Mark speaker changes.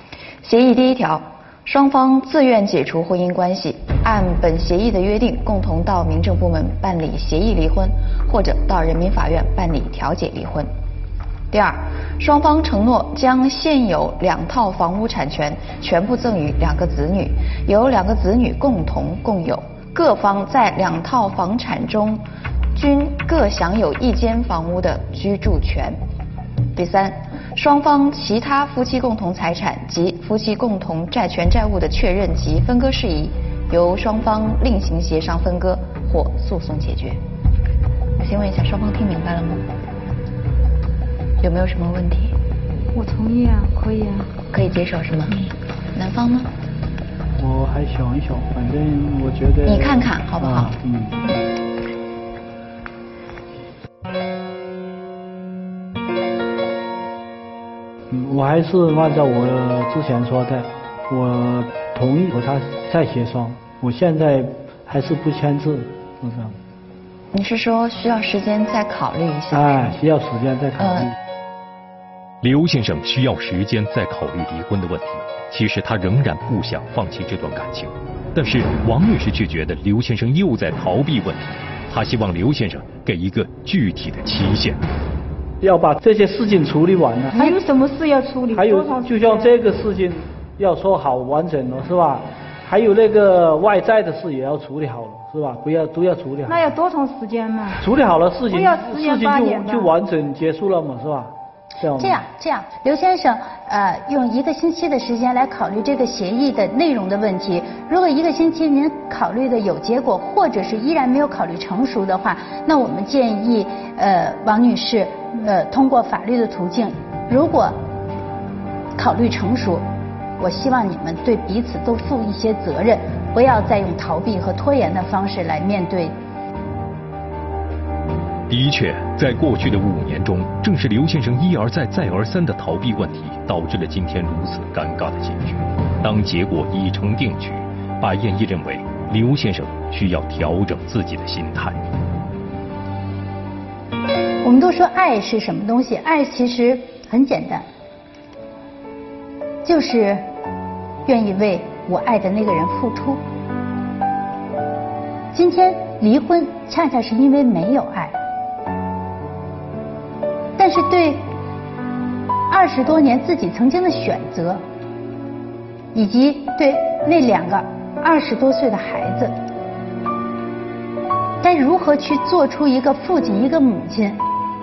Speaker 1: 协议第一条，双方自愿解除婚姻关系，按本协议的约定，共同到民政部门办理协议离婚，或者到人民法院办理调解离婚。第二，双方承诺将现有两套房屋产权全部赠与两个子女，由两个子女共同共有。各方在两套房产中均各享有一间房屋的居住权。第三，双方其他夫妻共同财产及夫妻共同债权债务的确认及分割事宜，由双方另行协商分割或诉讼解决。先问一下，双方听明白了吗？有没有什么问题？
Speaker 2: 我同意啊，可以啊。
Speaker 1: 可以接受是吗？男方呢？
Speaker 3: 我还想一想，反正我觉得
Speaker 1: 你看看好不好？
Speaker 3: 嗯。嗯，我还是按照我之前说的，我同意和他再协商。我现在还是不签字，是不是。
Speaker 1: 你是说需要时间再考虑一下？
Speaker 3: 哎，需要时间再考虑。
Speaker 4: 刘先生需要时间再考虑离婚的问题。其实他仍然不想放弃这段感情，但是王女士却觉得刘先生又在逃避问题。她希望刘先生给一个具体的期限，
Speaker 3: 要把这些事情处理完了。
Speaker 2: 还有什么事要处理？
Speaker 3: 还有，就像这个事情要说好完整了，是吧？还有那个外在的事也要处理好了，是吧？不要都要处理好。
Speaker 2: 那要多长时间嘛？
Speaker 3: 处理好了事情，事情就就完整结束了嘛，是吧？
Speaker 5: 这样，这样，刘先生，呃，用一个星期的时间来考虑这个协议的内容的问题。如果一个星期您考虑的有结果，或者是依然没有考虑成熟的话，那我们建议，呃，王女士，呃，通过法律的途径，如果考虑成熟，我希望你们对彼此都负一些责任，不要再用逃避和拖延的方式来面对。
Speaker 4: 的确，在过去的五年中，正是刘先生一而再、再而三的逃避问题，导致了今天如此尴尬的结局。当结果已成定局，白燕一认为刘先生需要调整自己的心态。
Speaker 5: 我们都说爱是什么东西？爱其实很简单，就是愿意为我爱的那个人付出。今天离婚，恰恰是因为没有爱。是对二十多年自己曾经的选择，以及对那两个二十多岁的孩子，该如何去做出一个父亲、一个母亲